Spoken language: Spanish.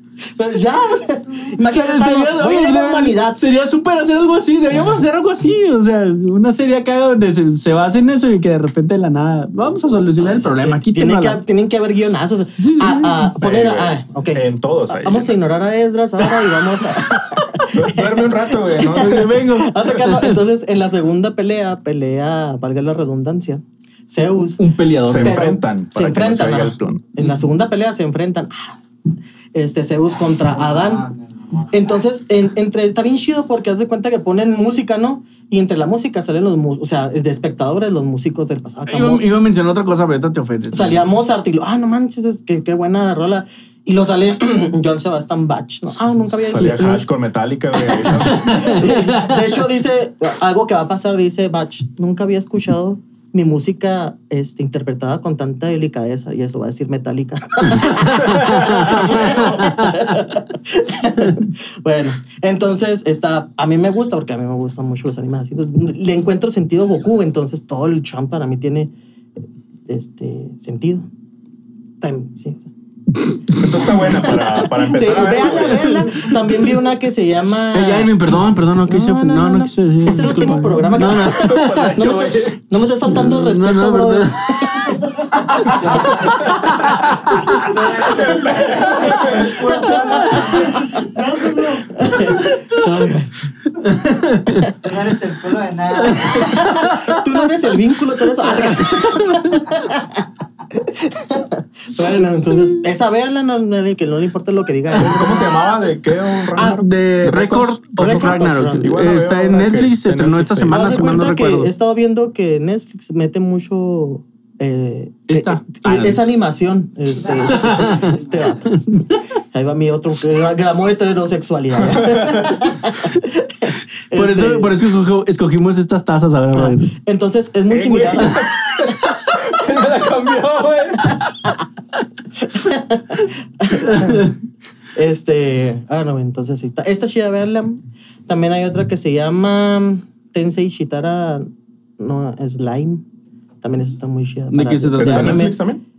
Pues ya. o sea, Imagínate, Sería, Thanos, oye, oye, la debe- humanidad. sería súper hacer algo así. Deberíamos hacer algo así. O sea, una serie acá donde se, se basa en eso y que de repente de la nada. Vamos a solucionar el problema. Aquí Tienen que, tienen que haber guionazos. o sea, Sí, sí, a- a sí. poner a- Eh, ah, ok. en todos ahí. Vamos a ignorar a Esdras ahora y vamos a. Du- Duerme un rato, güey, ¿no? vengo. Hasta que no, Entonces, en la segunda pelea, pelea, valga la redundancia, Zeus. Un peleador. Se Pero- enfrentan. para Se que no enfrentan. oiga ajá. el plon. En la segunda pelea se enfrentan. ah, Este Zeus contra Adán. Entonces, en- entre, está bien chido porque haz de cuenta que ponen música, ¿no? Y entre la música salen los, mu- o sea, de espectadores, los músicos del pasado. Como- Iba, iba a mencionar otra cosa, pero ahorita te ofendes. Salía Mozart y lo, ah, no manches, es- qué, qué buena rola. Y lo sale John Sebastian Bach. ¿no? Ah, nunca había Salía no, Hash con Metallica, güey. ahí, ¿no? De hecho, dice algo que va a pasar, dice Bach, nunca había escuchado mi música este, interpretada con tanta delicadeza, y eso va a decir metálica. bueno, entonces está, a mí me gusta, porque a mí me gustan mucho los animes, así, entonces, le encuentro sentido a Goku, entonces todo el champ para mí tiene este, sentido. Tan- sí, o sea. Entonces está buena para, para Sí, empezar a ver. véanla, güey. véanla. También vi una que se llama... Eh, ya, Edwin, perdón, perdón, no quise No, ofender. no, No, no, no. quise decir. Es el último disculpa. programa que- No, no. Pues, de hecho, No me, güey, estés, no me estás faltando el respeto, No, no, brother. perdón. Tú no eres el culo de nada. Tú no eres el vínculo, tú eres. bueno, entonces, esa verla, no, no- que no le importa lo que diga. ¿Cómo se llamaba? ¿De qué? ¿Un Ah, Ragnarok? de Record Record of of Ragnarok. Ragnarok. Igual la veo Está en ahora que- Netflix, se en estrenó Netflix, esta sí. semana, Haz si de mal no cuenta que recuerdo. he estado viendo que Netflix mete mucho. Eh, Esta. eh, eh, esa animación. Este, este- este vato. Ahí va mi otro gra- gramo de heterosexualidad. Por Este, eso, por eso escogió- escogimos estas tazas ahora. ah, güey. Entonces, es muy Eh, güey. similar. Me la cambió, güey. Este, ah, no, entonces sí está. Esta chida verla. También hay otra que se llama Tensei Shitara no, Slime. También esa está muy chida. ¿De para- qué se trata? ¿Está en anime. Netflix también?